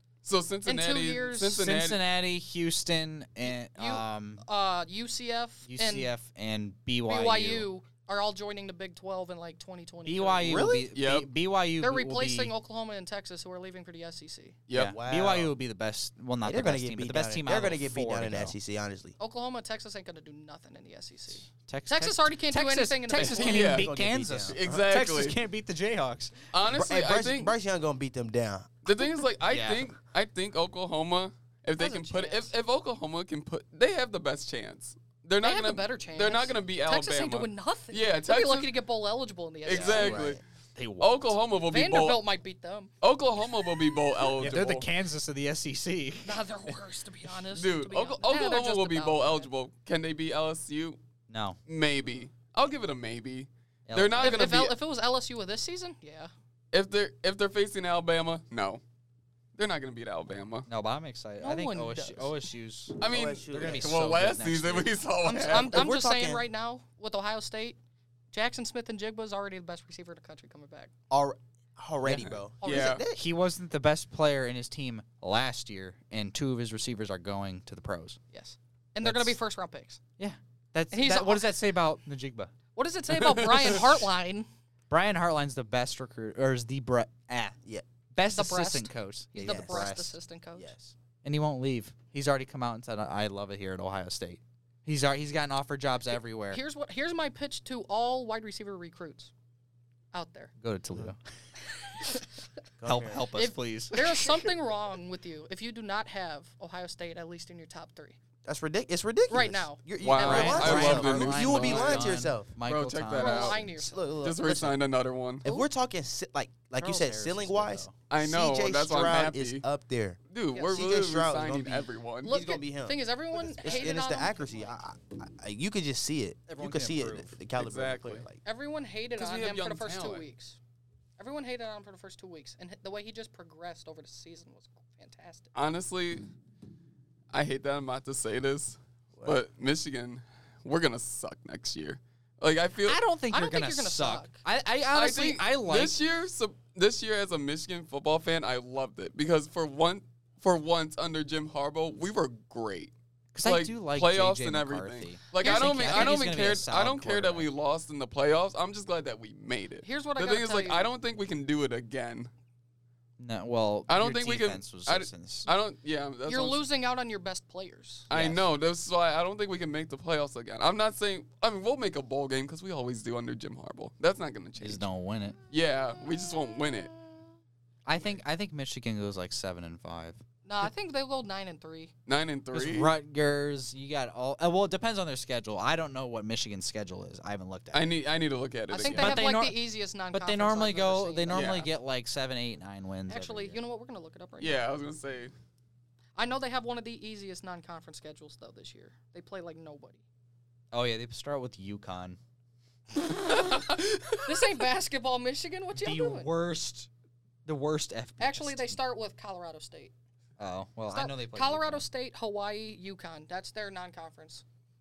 So Cincinnati, years- Cincinnati, Cincinnati, Houston, and You- um, Uh, UCF, and UCF and BYU. BYU are all joining the Big 12 in like 2020. BYU Really? will be Yep. B- BYU. They're will be- replacing Oklahoma and Texas, who are leaving for the E SEC. Yep. yeah, Wow. BYU will be the best. Well, not Hey, they're the gonna best get team, but beat the best down. team. They're going to get beat four down to in E go. the SEC. Honestly, Oklahoma, Texas ain't going to do nothing in the SEC. Tex- Texas Tex- already can't do Texas- anything in the Texas Big can't Twelve. even Yeah. beat Gonna get beat Kansas. down. Exactly. Texas can't beat the Jayhawks. Honestly, Hey, Bryce, I think Bryce Young gonna beat them down. the thing is like I Yeah. think I think Oklahoma if they Has a can put chance. if, if Oklahoma can put they have the best chance. They're not they have gonna a better chance. They're not gonna be Alabama. Texas ain't doing nothing. Yeah, They'll be Texas- lucky to get bowl eligible in the SEC. Exactly. Right. They won't. Oklahoma will be Vanderbilt bowl. might beat them. Oklahoma will be bowl eligible. Yeah, they're the Kansas of the E SEC. Nah, they're worse, to be honest. Dude, to be Oka- honest. Nah, they're Oklahoma just will be about- bowl eligible. Can they be LSU? No. Maybe. I'll give it a maybe. They're not If, gonna if, be L- if it was LSU with this season, yeah. if they're if they're facing Alabama. No, they're not gonna beat Alabama. No, but I'm excited. No I think one OSU, does. OSU's. I mean, OSU, They're gonna be well, so good last next season year. we saw. I'm, what I'm, happened. I'm we're just saying talking- right now with Ohio State, Jackson Smith and Jigba is already the best receiver in the country coming back. All already, bro. Oh, yeah. That- He wasn't the best player in his team last year, and two of his receivers are going to the pros. Yes. And they're going to be That's- first round picks. Yeah, that's And he's that- a- what does that say about Najigba? What does it say about Brian Hartline? Brian Hartline's the best recruit, or is the bre- ah, Yeah. best The assistant coach. He's Yeah, the yes. breast Breast. assistant coach. Yes. and he won't leave. He's already come out and said, "I I love it here at Ohio State." He's already, he's gotten offered jobs everywhere. Here's what here's my pitch to all wide receiver recruits out there. Go to Toledo. Go help here. help us, If- please. There is something wrong with you if you do not have Ohio State at least in your top 3. That's ridiculous. It's ridiculous. Right now. You're, you're, Wow. you're Ryan- lying to I yourself, love the bro. new You would be Michael lying to Thomas. yourself. Michael check that Thomas. You're out. lying to yourself. Look, look, Just listen, re-signed another one. if we're talking si- like like you Charles said, Harris is ceiling good, wise, though. I know. CJ that's Stroud why I'm happy. is up there. Dude, Yeah, we're CJ really Stroud's gonna re-signing be- everyone. Look, gonna at- be him. Thing is, everyone It's, hated and it's on the him. accuracy. I, I, I, you could just see it. Everyone you could can see it. improve. The, the caliber of the player. Exactly. Like, Everyone hated 'Cause on we have him for the young first two talent. weeks. Everyone hated on him for the first two weeks, and h- the way he just progressed over the season was fantastic. Honestly, I hate that I'm about to say this, but Michigan, we're gonna suck next year. Like I feel. I don't think I you're don't think gonna you're gonna suck. suck. I, I I honestly think I, like this year. So, this year, as a Michigan football fan, I loved it because for one, for once under Jim Harbaugh, we were great. because I do like playoffs JJ and everything. McCarthy. Like Here's I don't, the mean, thing. I I don't think he's gonna even be a care. I solid don't care that we quarterback. lost in the playoffs. I'm just glad that we made it. Here's what I the gotta thing is, tell like you. I don't think we can do it again. No, well, I don't your think we can- defense Was I just ins- I don't. Yeah, that's You're what I'm- losing out on your best players. I Yes. know. That's why I don't think we can make the playoffs again. I'm not saying. I mean, we'll make a bowl game because we always do under Jim Harbaugh. That's not going to they change. just don't win it. Yeah, we just won't win it. I think I think Michigan goes like seven and five. No, I think they'll go nine and three. Nine and There's three. Rutgers. You got all. uh, Well, it depends on their schedule. I don't know what Michigan's schedule is. I haven't looked at. I it. need. I need to look at it. I think they again. have they like nor- the easiest non. But they normally go. They normally get like seven, eight, nine wins. every Actually, year. you know what? We're gonna look it up right now. yeah, I was going to say. I know they have one of the easiest non-conference schedules though this year. They play like nobody. Oh yeah, they start with UConn. this ain't basketball, Michigan. What y'all The doing? worst. The worst FBS. Actually, they start with Colorado State. Oh well, I Start- know they play. Colorado UConn. State, Hawaii, Yukon. That's their non-conference.